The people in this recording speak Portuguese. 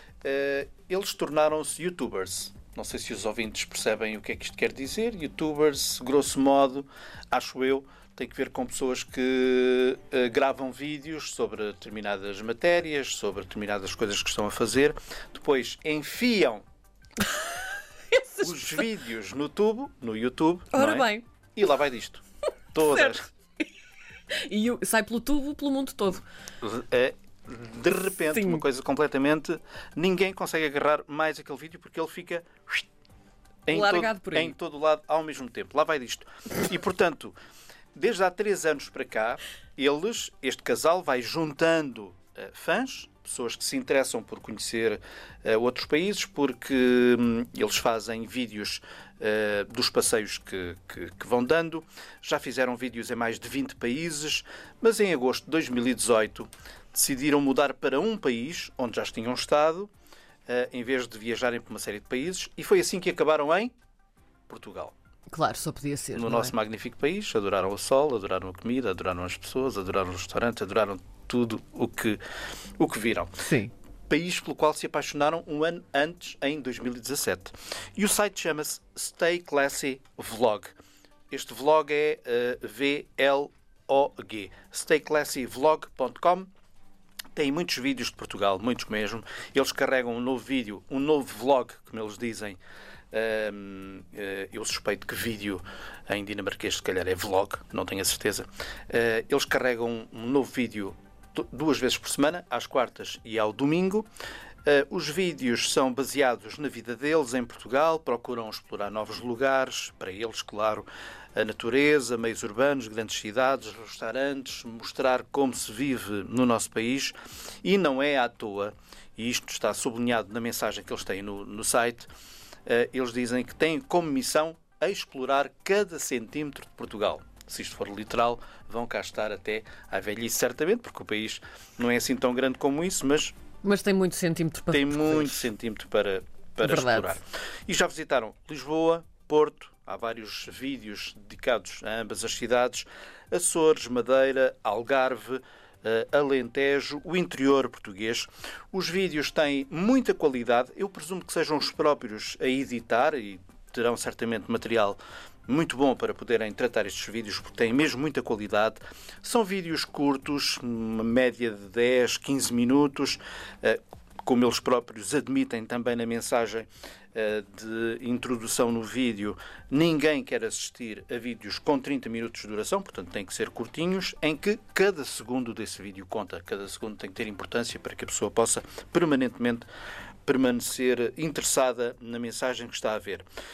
Eh, Eles tornaram-se youtubers. Não sei se os ouvintes percebem o que é que isto quer dizer. Youtubers, grosso modo, acho eu, tem que ver com pessoas que eh, gravam vídeos sobre determinadas matérias, sobre determinadas coisas que estão a fazer, depois enfiam os vídeos no tubo, no YouTube, não Ora é? bem. e lá vai disto. Todas. Certo. E sai pelo tubo, pelo mundo todo. É, de repente, Sim. uma coisa completamente. Ninguém consegue agarrar mais aquele vídeo porque ele fica em, Largado todo, em todo lado ao mesmo tempo. Lá vai disto. E portanto, desde há três anos para cá, eles, este casal, vai juntando eh, fãs, pessoas que se interessam por conhecer eh, outros países, porque hum, eles fazem vídeos eh, dos passeios que, que- que vão dando. Já fizeram vídeos em mais de 20 países, mas em agosto de 2018 decidiram mudar para um país onde já tinham estado, eh, em vez de viajarem por uma série de países, e foi assim que acabaram em Portugal Claro, só podia ser. no nosso é? magnífico país, adoraram o sol, adoraram a comida, adoraram as pessoas, adoraram os restaurantes, adoraram tudo o que, o que viram. Sim. País pelo qual se apaixonaram um ano antes, em 2017. E o site chama-se Stay Classy Vlog. Este vlog é eh, V-L-O-G. StayClassyVlog.com tem muitos vídeos de Portugal, muitos mesmo. Eles carregam um novo vídeo, um novo vlog, como eles dizem. Eh, eu suspeito que vídeo em dinamarquês, se calhar, é vlog, não tenho a certeza. Eh, eles carregam um novo vídeo du- duas vezes por semana, às quartas e ao domingo. Eh, os vídeos são baseados na vida deles em Portugal, procuram explorar novos lugares, para eles, claro, a natureza, meios urbanos, grandes cidades, restaurantes, mostrar como se vive no nosso país. E não é à toa, e isto está sublinhado na mensagem que eles têm no, no site, eh, eles dizem que têm como missão explorar cada centímetro de Portugal. Se isto for literal, vão cá estar até à velhice, certamente, porque o país não é assim tão grande como isso, mas Mas tem muito centímetro para tem muito centímetro para, para Verdade. explorar. E já visitaram Lisboa, Porto, há vários vídeos dedicados a ambas as cidades, Açores, Madeira, Algarve, eh, Alentejo, o interior português. Os vídeos têm muita qualidade, eu presumo que sejam os próprios a editar e terão certamente material muito bom para poderem tratar estes vídeos, porque têm mesmo muita qualidade. São vídeos curtos, uma média de 10, 15 minutos, eh, como eles próprios admitem também na mensagem de introdução no vídeo, ninguém quer assistir a vídeos com 30 minutos de duração, portanto têm que ser curtinhos, em que cada segundo desse vídeo conta, cada segundo tem que ter importância para que a pessoa possa permanentemente permanecer interessada na mensagem que está a ver.